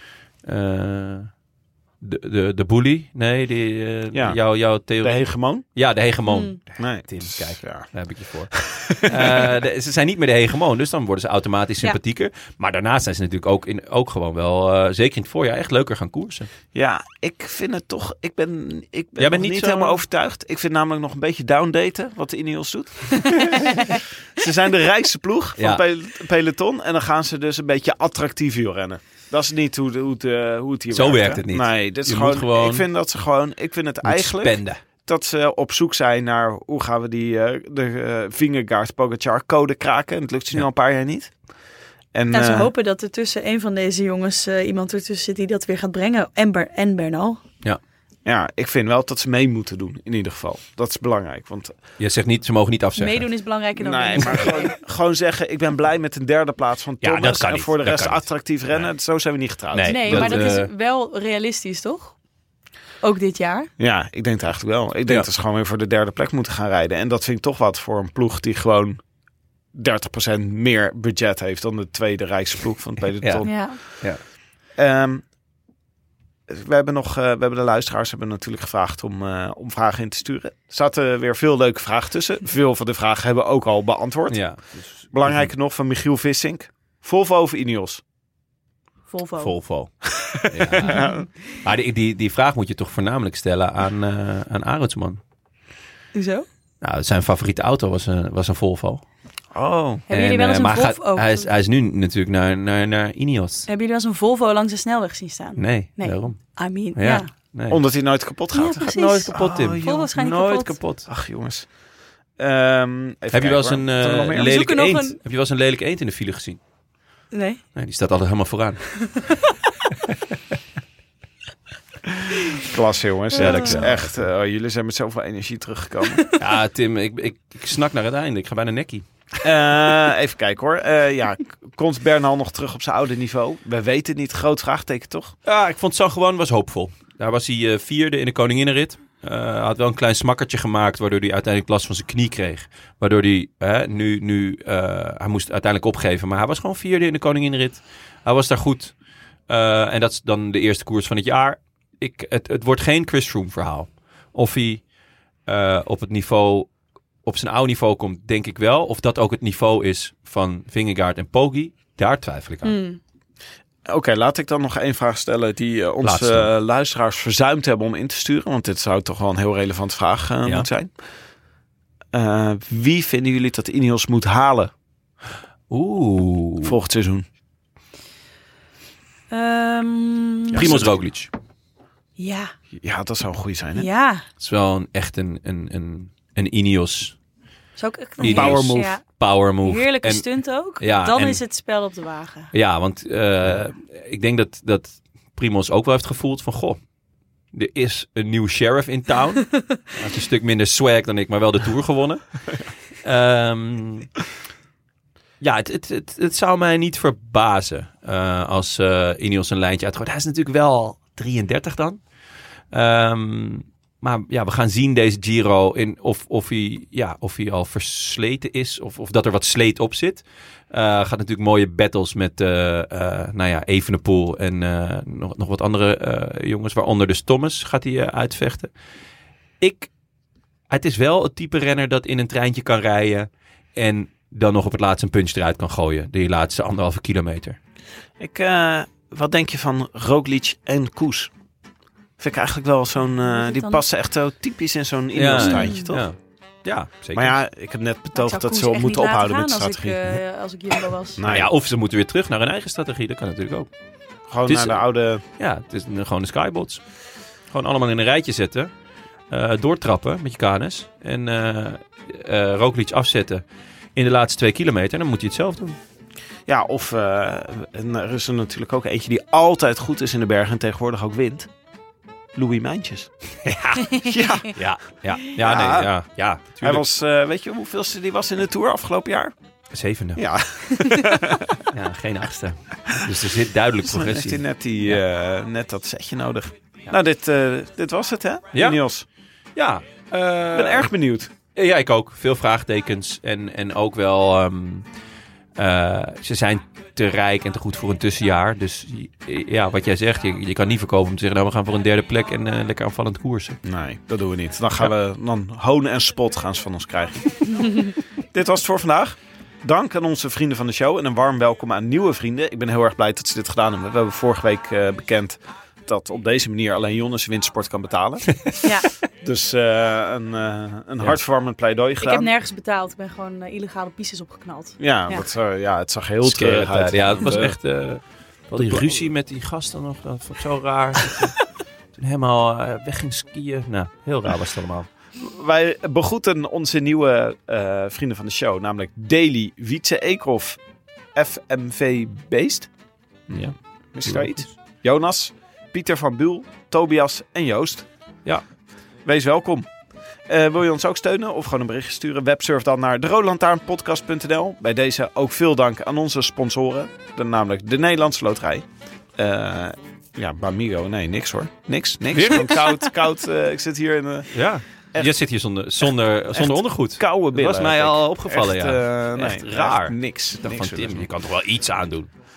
eh, de, de, de bully? Nee, die, eh, Ja. jouw, jouw de theorie. hegemoon? ja, de hegemon. Mm. Nee. Tim, Dus, kijk. ja. Daar heb ik je voor. Eh, de- ze zijn niet meer de hegemoon, dus dan worden ze automatisch Ja. sympathieker. Maar daarnaast zijn ze natuurlijk ook, in, ook gewoon wel, eh, zeker in het voorjaar, echt leuker gaan koersen. Ja, ik vind het toch... Ik ben, ik ben Jij bent nog niet niet, zo- helemaal overtuigd. Ik vind namelijk nog een beetje downdaten wat de Ineos doet. ze zijn de rijkste ploeg van Ja. het pel- peloton. En dan gaan ze dus een beetje attractief wielrennen. Dat is niet hoe, de, hoe, de, hoe het hier Zo werkt. werkt hè. het niet. Nee, dit is Je moet gewoon, gewoon- Ik vind dat ze gewoon... Ik vind het eigenlijk... Spenden. dat ze op zoek zijn naar hoe gaan we die eh, de eh Vingegaard Pogacar code kraken. En het lukt ze nu Ja. al een paar jaar niet. En Nou, ze eh, hopen dat er tussen een van deze jongens eh, iemand ertussen zit die dat weer gaat brengen. En, Ber- en Bernal. ja, ik vind wel dat ze mee moeten doen in ieder geval. Dat is belangrijk. Want Je zegt niet, ze mogen niet afzeggen. Meedoen is belangrijker dan nee, winnen. maar gewoon, gewoon zeggen ik ben blij met een derde plaats van Ja, Thomas dat kan en niet. voor de Dat rest kan niet. attractief rennen. Zo zijn we niet getrouwd. Nee. Nee, dat, maar dat eh, is wel realistisch, toch? Ook dit jaar. Ja, ik denk het eigenlijk wel. Ik denk Ja. dat ze gewoon weer voor de derde plek moeten gaan rijden. En dat vind ik toch wat voor een ploeg die gewoon 30% meer budget heeft dan de tweede rijkste ploeg van het peloton. Ja. Ehm, we hebben nog, eh, we hebben de luisteraars hebben natuurlijk gevraagd om, eh, om vragen in te sturen. Er zaten weer veel leuke vragen tussen. Veel van de vragen hebben we ook al beantwoord. Ja, Belangrijker nog van Michiel Vissink. Volvo of Ineos? Volvo. Volvo. ja. Maar die, die, die vraag moet je toch voornamelijk stellen aan, eh aan Arendsman. Hoezo? Nou, zijn favoriete auto was een, was een Volvo. Oh. Hebben jullie wel eens eh, een maar Volvo? gaat- hij, is, hij is nu natuurlijk naar, naar, naar Ineos. Hebben jullie wel eens een Volvo langs de snelweg zien staan? Nee, Nee. daarom. I mean, Ja. ja. Nee. Omdat hij nooit kapot Ja, gaat. precies. Gaat nooit kapot. kapot, Tim. Oh, joh. Volvo waarschijnlijk Nooit kapot. kapot. Ach jongens. Ehm, even Heb je, kijken, wel eens hoor. een, Wat hadden we nog eh, meer? lelijke zoeken nog eend? een- Heb je wel eens een lelijke eend in de file gezien? Nee? Nee, die staat altijd helemaal vooraan. Klasse jongens. Ja, Ja, dat dat is wel. echt. eh, oh, jullie zijn met zoveel energie teruggekomen. Ja, Tim, ik, ik, ik snak naar het einde. Ik ga bijna nekkie. Eh, even kijken hoor. Eh, ja, k- komt Bernal nog terug op zijn oude niveau? We weten het niet. Groot vraagteken toch? Ja, ik vond San Juan was hoopvol. Daar was hij eh, vierde in de koninginnenrit. Eh had wel een klein smakkertje gemaakt, waardoor hij uiteindelijk last van zijn knie kreeg. Waardoor hij hè, nu, nu eh, hij moest uiteindelijk opgeven. Maar hij was gewoon vierde in de koninginnenrit. Hij was daar goed. Eh, en dat is dan de eerste koers van het jaar. Ik, het, het wordt geen Chris Froome verhaal. Of hij eh, op het niveau, op zijn oude niveau komt, denk ik wel. Of dat ook het niveau is van Vingegaard en Poggi, daar twijfel ik aan. Hmm. Oké, laat ik dan nog één vraag stellen die eh, onze Laatste. eh, luisteraars verzuimd hebben om in te sturen. Want dit zou toch wel een heel relevante vraag eh, Ja. moeten zijn. Eh, wie vinden jullie dat Ineos moet halen Oeh. volgend seizoen? Ehm, ja. Primoz Roglic. Ja. Ja, dat zou een goeie zijn hè? Het is wel een, echt een, een, een, een Ineos Zou ik echt Die nog- power move. Ja. power move. Heerlijke En- stunt ook. Ja, Dan en- is het spel op de wagen. Ja, want eh, ik denk dat, dat Primoz ook wel heeft gevoeld van... Goh, er is een nieuw sheriff in town. Hij heeft een stuk minder swag dan ik, maar wel de Tour gewonnen. Ehm, ja, het, het, het, het zou mij niet verbazen eh, als eh Ineos een lijntje uitgooit. Hij is natuurlijk wel 33 dan. Ehm, maar ja, we gaan zien deze Giro in of, of, hij, ja, of hij al versleten is of, of dat er wat sleet op zit. Eh, gaat natuurlijk mooie battles met eh eh nou ja, Evenepoel en eh, nog, nog wat andere eh, jongens, waaronder dus Thomas gaat hij eh, uitvechten. Ik, het is wel het type renner dat in een treintje kan rijden en dan nog op het laatst een punch eruit kan gooien. Die laatste anderhalve kilometer. Ik, eh, wat denk je van Roglic en Koes? Vind ik eigenlijk wel zo'n... eh, Is het die dan- passen echt zo typisch in zo'n Ja. Ineos-tijdje, toch? Ja, ja zeker. Maar ja, ik heb net Ik betoogd Nou, zou dat Koes ze echt moeten niet laten ophouden met gaan strategie. Als ik, eh, als ik Jumbo was. Nou nou ja, of ze moeten weer terug naar hun eigen strategie. Dat kan natuurlijk ook. Gewoon Het is- naar de oude... Ja, het is een- gewoon de skybots. Gewoon allemaal in een rijtje zetten. eh, doortrappen met je kanis. En eh eh, Roglic afzetten in de laatste twee kilometer. En dan moet hij het zelf doen. Ja, of eh, en er is er natuurlijk ook eentje die altijd goed is in de bergen en tegenwoordig ook wint. Louis Mijntjes. ja. Ja, ja, ja, Ja. nee, ja, ja. Hij tuurlijk. was, eh, weet je hoeveelste die was in de Tour afgelopen jaar? zevende. Ja. Ja, geen achtste. Dus er zit duidelijk dus dan heeft hij progressie. in. net, die, eh, net dat setje nodig. Nou, dit, eh, dit was het hè, Ja. Ineos. Ja, Ik ben erg benieuwd. Eh, Ja, ik ook. Veel vraagtekens. En, en ook wel. ehm, eh, ze zijn te rijk en te goed voor een tussenjaar. Dus ja, wat jij zegt, je, je kan niet verkopen om te zeggen: nou, we gaan voor een derde plek en eh, lekker aanvallend koersen. Nee, dat doen we niet. Dan gaan we dan honen en spot gaan ze van ons krijgen. dit was het voor vandaag. Dank aan onze vrienden van de show en een warm welkom aan nieuwe vrienden. Ik ben heel erg blij dat ze dit gedaan hebben. We hebben vorige week eh, bekend dat op deze manier alleen Jonnes wintersport kan betalen. Ja. dus eh, een, eh, een hartverwarmend pleidooi Ik heb gedaan. nergens betaald. Ik ben gewoon eh, illegale pieces opgeknald. ja, Ja. Dat, eh, ja, het zag heel Scare treurig uit. tijden. Ja, het was Eh, echt. eh wel die ruzie met die gasten nog. Dat vond ik zo raar. Dat je Toen helemaal eh, weg ging skiën. Nou, heel raar was het allemaal. Wij begroeten onze nieuwe eh, vrienden van de show, namelijk Daily Wietse Eekhoff, FMV Beest. Ja. Mis ik daar iets? Jonas, Pieter van Buul, Tobias en Joost. Ja. Wees welkom. Eh, wil je ons ook steunen of gewoon een berichtje sturen? Websurf dan naar deroodlantaarnpodcast.nl. Bij deze ook veel dank aan onze sponsoren, de, namelijk de Nederlandse Loterij. Eh, ja, Bamigo, nee, niks hoor. Niks, niks. Gewoon koud, koud. eh, ik zit hier in de Ja. Echt. Jij zit hier zonder, zonder, zonder ondergoed. koude Dat billen. was mij heb ik. al opgevallen, Echt, ja. eh, Echt nee, raar. echt niks. Ik dacht niks van willen Tim, ze. je kan toch wel iets aandoen.